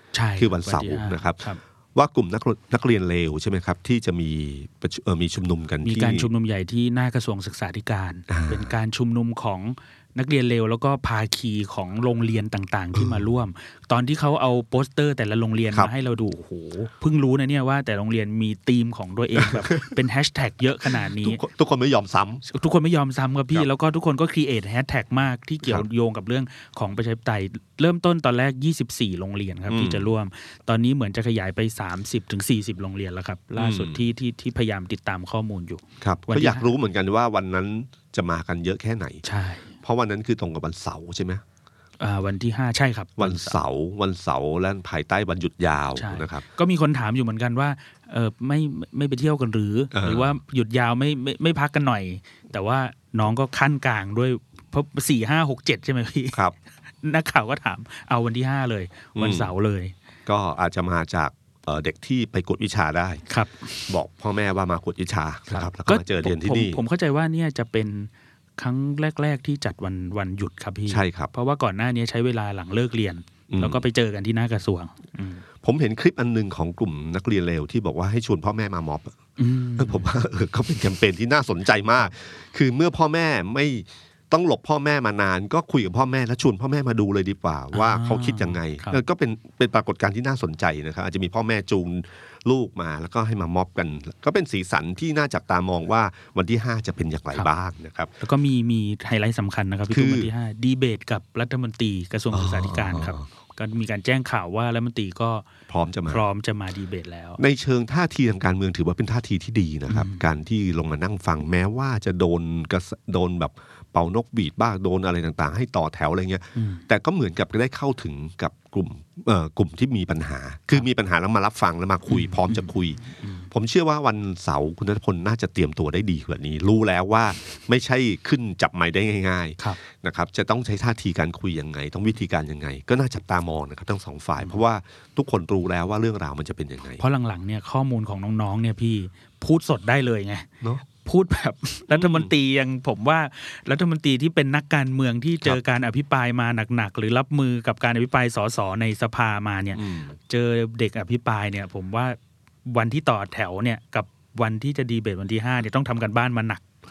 ใช่ คือวันเสาร์ ที่ห้ นะครับ ครับ ว่ากลุ่มนักเรียนนักเรียนเลวใช่ไหมครับ ที่จะมีประชุมเอ่อมีชุมนุมกัน มี ที่ การชุมนุมใหญ่ที่หน้ากระทรวงศึกษาธิการ อ่า เป็นการชุมนุมของนักเรียนเลวแล้วก็ภาคีของโรงเรียนต่างๆ ที่มาร่วม ตอนที่เขาเอาโปสเตอร์แต่ละโรงเรียน ครับ มาให้เราดูโอ้โหเพิ่งรู้นะเนี่ยว่าแต่โรงเรียนมีธีมของตัวเองแบบ เป็นแฮชแท็กเยอะขนาดนี้ ทุกคนทุกคนไม่ยอมซ้ำ ทุกคนไม่ยอมซ้ำครับ ค พี่ รับ แล้วก็ทุกคนก็ครีเอทแฮชแท็กมากที่เกี่ยวโยงกับเรื่องของประชาธิปไตย เริ่มต้นตอนแรก 24 โรงเรียนครับ อืม ที่จะร่วม ตอนนี้เหมือนจะขยายไป 30-40ถึง40 โรงเรียนแล้วครับ ล่าสุด อืม ที่ที่ที่พยายามติดตามข้อมูลอยู่ ครับ วันที่ ก็อยากรู้เหมือนกันว่าวันนั้นจะมากันเยอะแค่ไหน ใช่ เพราะวันนั้นคือตรงกับวันเสาร์ใช่ไหม อ่าวันที่ 5 ใช่ครับ วันเสาร์วันเสาร์และภายใต้วันหยุดยาว ใช่ นะครับ ก็มีคนถามอยู่เหมือนกันว่าเออไม่ไม่ไม่ไปเที่ยวกันหรือ เออ หรือว่าหยุดยาวไม่ไม่ไม่พักกันหน่อย แต่ว่าน้องก็ขั้นกลางด้วย เพราะสี่ห้าหกเจ็ดใช่ไหมพี่ ครับ นักข่าวก็ถามเอาวันที่ห้าเลย วัน อืม เสาร์เลย ก็อาจจะมาจากเอ่อเด็กที่ไปกวดวิชาได้ ครับ บอกพ่อแม่ว่ามากวดวิชานะครับแล้วก็มาเจอเรียนที่นี่ ผมผมเข้าใจว่าเนี่ยจะเป็นครั้งแรก ๆ ที่จัดวันวันหยุดครับพี่ ใช่ครับ เพราะว่าก่อนหน้านี้ใช้เวลาหลังเลิกเรียน อืม แล้วก็ไปเจอกันที่หน้ากระทรวง อืม ผมเห็นคลิปอันหนึ่งของกลุ่มนักเรียนเลวที่บอกว่าให้ชวนพ่อแม่มาม็อบ อะ อืม เออผมว่าเออเขาเป็นแคมเปญที่น่าสนใจมาก คือเมื่อพ่อแม่ไม่ต้องหลบพ่อแม่มานาน ก็คุยกับพ่อแม่แล้วชวนพ่อแม่มาดูเลยดีกว่า ว่าเขาคิดยังไง ครับ เออก็เป็นเป็นปรากฏการณ์ที่น่าสนใจนะครับอาจจะมีพ่อแม่จูงลูกมาแล้วก็ให้มาม็อบกัน ก็เป็นสีสันที่น่าจับตามองว่าวันที่ 5 จะเป็นอย่างไรบ้างนะครับ แล้วก็มีมีไฮไลท์สำคัญนะครับพี่ คือ ตุ้มวันที่ห้าดีเบตกับรัฐมนตรีกระทรวงศึกษาธิการครับ อ๋อ ก็มีการแจ้งข่าวว่ารัฐมนตรีก็ พร้อมจะมา พร้อมจะมาดีเบตแล้ว ในเชิงท่าทีทางการเมืองถือว่าเป็นท่าทีที่ดีนะครับ การที่ลงมานั่งฟังแม้ว่าจะโดนกระแสโดนแบบเป่านกบีดบ้างโดนอะไรต่างๆ ให้ต่อแถวอะไรเงี้ย อืม แต่ก็เหมือนกับได้เข้าถึงกับกลุ่มเอ่อกลุ่มที่มีปัญหา คือมีปัญหาแล้วมารับฟังแล้วมาคุย พร้อมจะคุย ผมเชื่อว่าวันเสาร์คุณนัทพลน่าจะเตรียมตัวได้ดีกว่านี้ รู้แล้วว่าไม่ใช่ขึ้นจับไม้ได้ง่าย ๆ ครับ นะครับจะต้องใช้ท่าทีการคุยยังไง ต้องวิธีการยังไง ก็น่าจับตามองนะครับทั้งสองฝ่าย เพราะว่าทุกคนรู้แล้วว่าเรื่องราวมันจะเป็นยังไง เพราะหลังๆเนี่ยข้อมูลของน้องๆเนี่ยพี่พูดสดได้เลยไง เนาะ พูดแบบ รัฐมนตรียังผมว่ารัฐมนตรีที่เป็นนักการเมืองที่เจอการอภิปรายมาหนักๆ หรือรับมือกับการอภิปรายสสในสภามาเนี่ย เจอเด็กอภิปรายเนี่ย ผมว่าวันที่ต่อแถวเนี่ยกับวันที่จะดีเบตวันที่ห้าเนี่ยต้องทำกันบ้านมาหนัก